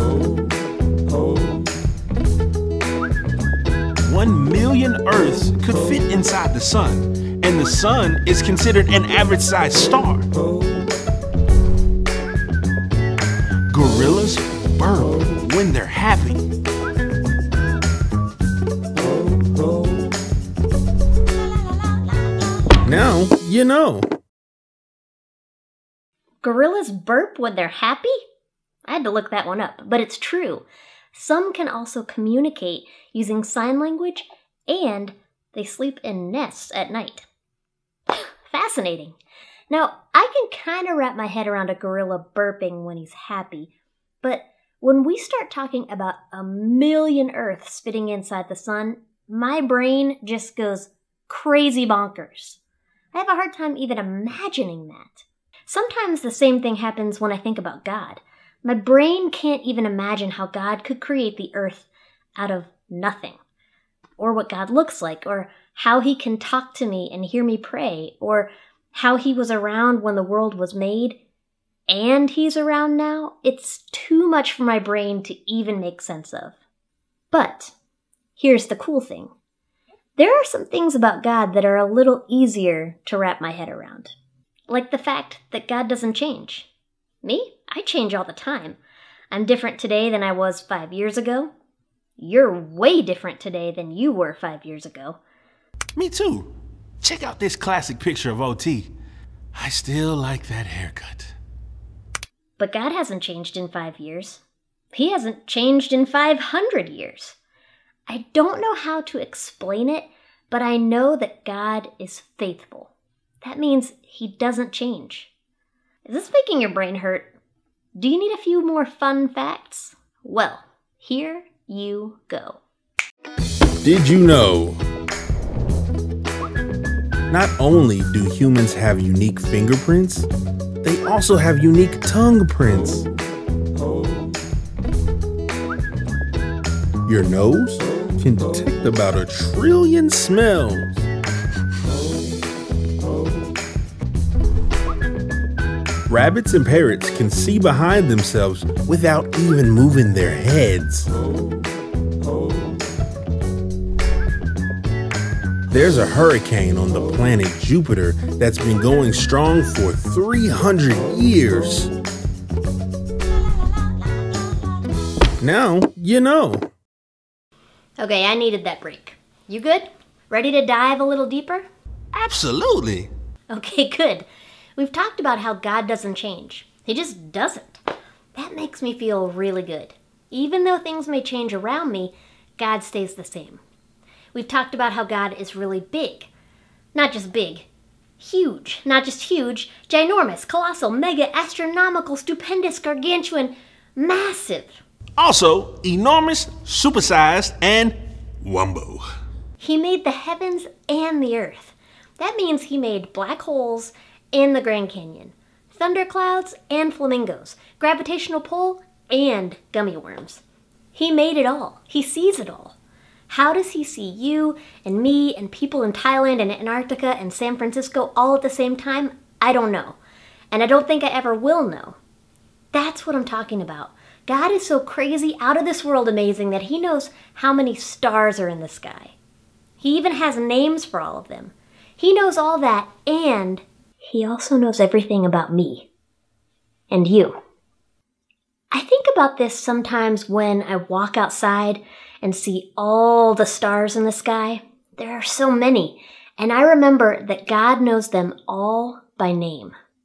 One million Earths could fit inside the sun, and the sun is considered an average sized star. Gorillas burp when they're happy. Now you know. Gorillas burp when they're happy? I had to look that one up, but it's true. Some can also communicate using sign language and they sleep in nests at night. Fascinating. Now, I can kind of wrap my head around a gorilla burping when he's happy, but when we start talking about a million Earths fitting inside the sun, my brain just goes crazy bonkers. I have a hard time even imagining that. Sometimes the same thing happens when I think about God. My brain can't even imagine how God could create the earth out of nothing, or what God looks like, or how he can talk to me and hear me pray, or how he was around when the world was made and he's around now. It's too much for my brain to even make sense of. But here's the cool thing there are some things about God that are a little easier to wrap my head around. Like the fact that God doesn't change. Me? I change all the time. I'm different today than I was five years ago. You're way different today than you were five years ago. Me too. Check out this classic picture of OT. I still like that haircut. But God hasn't changed in five years. He hasn't changed in 500 years. I don't know how to explain it, but I know that God is faithful. That means He doesn't change. Is this making your brain hurt? Do you need a few more fun facts? Well, here you go. Did you know? Not only do humans have unique fingerprints, they also have unique tongue prints. Your nose can detect about a trillion smells. Rabbits and parrots can see behind themselves without even moving their heads. There's a hurricane on the planet Jupiter that's been going strong for 300 years. Now you know. Okay, I needed that break. You good? Ready to dive a little deeper? Absolutely. Okay, good. We've talked about how God doesn't change. He just doesn't. That makes me feel really good. Even though things may change around me, God stays the same. We've talked about how God is really big. Not just big, huge. Not just huge, ginormous, colossal, mega, astronomical, stupendous, gargantuan, massive. Also, enormous, supersized, and wumbo. He made the heavens and the earth. That means he made black holes and the Grand Canyon, thunderclouds and flamingos, gravitational pull and gummy worms. He made it all. He sees it all. How does he see you and me and people in Thailand and Antarctica and San Francisco all at the same time? I don't know. And I don't think I ever will know. That's what I'm talking about. God is so crazy, out of this world amazing that he knows how many stars are in the sky. He even has names for all of them. He knows all that, and he also knows everything about me. And you. I think about this sometimes when I walk outside and see all the stars in the sky. There are so many, and I remember that God knows them all by name.